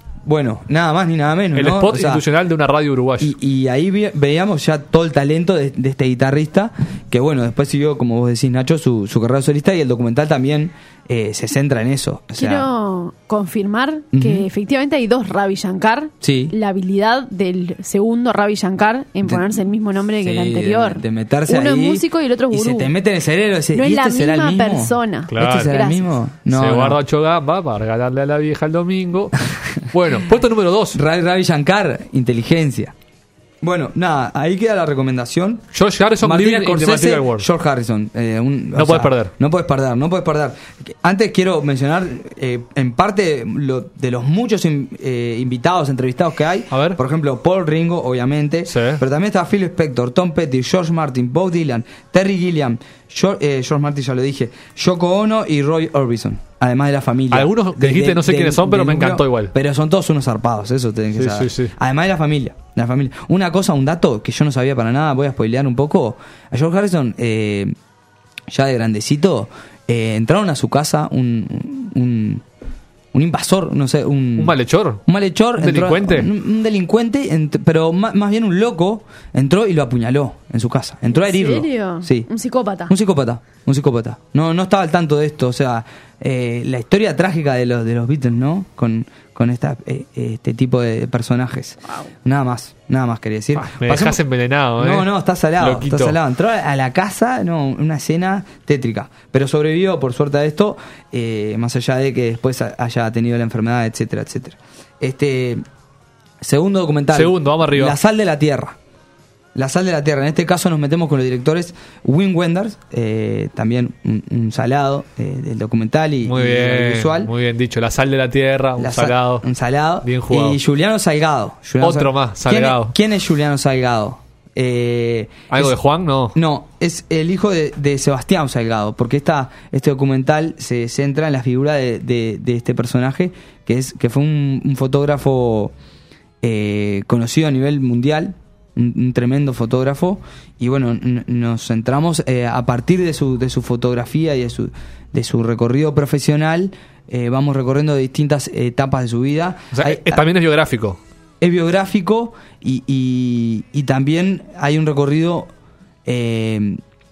bueno, nada más ni nada menos. el ¿no? spot O sea, institucional de una radio uruguaya. y, y ahí vi- veíamos ya todo el talento de, de este guitarrista, que bueno, después siguió, como vos decís, Nacho, su, su carrera solista y el documental también eh, se centra en eso. O sea, Quiero confirmar que Ujú. efectivamente hay dos Ravi Shankar. Sí. La habilidad del segundo Ravi Shankar en De- ponerse el mismo nombre que el sí, de- anterior. De, meterse Uno ahí. es músico y el otro es Y se gurú. te mete en el cerebro. ese, no ¿y es la este será el misma mismo? persona. Claro. ¿Este será el Gracias. mismo? No, Se no. guarda ocho gambas para regalarle a la vieja el domingo. bueno, puesto número dos. Ra- Ravi Shankar, inteligencia. Bueno, nada, ahí queda la recomendación. George Harrison, Martin Living in the Scorsese, Material World. George Harrison. eh, un- No o podés perder. No puedes perder, no puedes perder. Antes quiero mencionar, eh, en parte, lo- de los muchos in- eh, invitados, entrevistados que hay. A ver. Por ejemplo, Paul Ringo, obviamente. Sí. Pero también está Phil Spector, Tom Petty, George Martin, Bob Dylan, Terry Gilliam, George, eh, George Martin ya lo dije, Yoko Ono y Roy Orbison. Además de la familia. Algunos que De- dijiste de- no sé del- quiénes son, pero del me núcleo, encantó igual. Pero son todos unos zarpados, eso tienen que Sí, saber. sí, sí. Además de la familia, la familia. Una cosa, un dato que yo no sabía para nada, voy a spoilear un poco. A George Harrison, eh, ya de grandecito, eh, entraron a su casa un, un, un invasor, no sé, un... Un malhechor. Un malhechor. ¿Un entró- delincuente? Un, un delincuente, ent- pero ma- más, bien un loco, entró y lo apuñaló en su casa. Entró a ¿En herirlo. serio? Sí. Un psicópata. Un psicópata, un psicópata. No, no estaba al tanto de esto, o sea, eh, la historia trágica de los, de los Beatles, ¿no? Con, con esta, eh, este tipo de personajes. Nada más, nada más quería decir. Ah, me Pasemos- dejás envenenado, ¿eh? No, no, está salado, Loquito. está salado. Entró a la casa, no, una escena tétrica. Pero sobrevivió, por suerte, a esto, eh, más allá de que después ha- haya tenido la enfermedad, etcétera, etcétera. Este, segundo documental. Segundo, vamos arriba. La sal de la tierra. La sal de la tierra. En este caso nos metemos con los directores Wim Wenders, eh, también un, un salado eh, del documental y, Muy y del bien. audiovisual. Muy bien dicho. La sal de la tierra, un La sal- salado. un salado. Bien jugado. Y Juliano Salgado. Juliano Otro más, Salgado. ¿Quién es, quién es Juliano Salgado? Eh, ¿Algo es- de Juan? No. No, es el hijo de, de Sebastián Salgado, porque esta, este documental se centra en la figura de, de- de este personaje, que, es, que fue un, un fotógrafo eh, conocido a nivel mundial, un, un tremendo fotógrafo, y bueno, n- nos centramos eh, a partir de su, de su fotografía y de su, de su recorrido profesional, eh, vamos recorriendo distintas etapas de su vida. O sea, Hay- es- también es biográfico. es biográfico y, y- y también hay un recorrido, eh,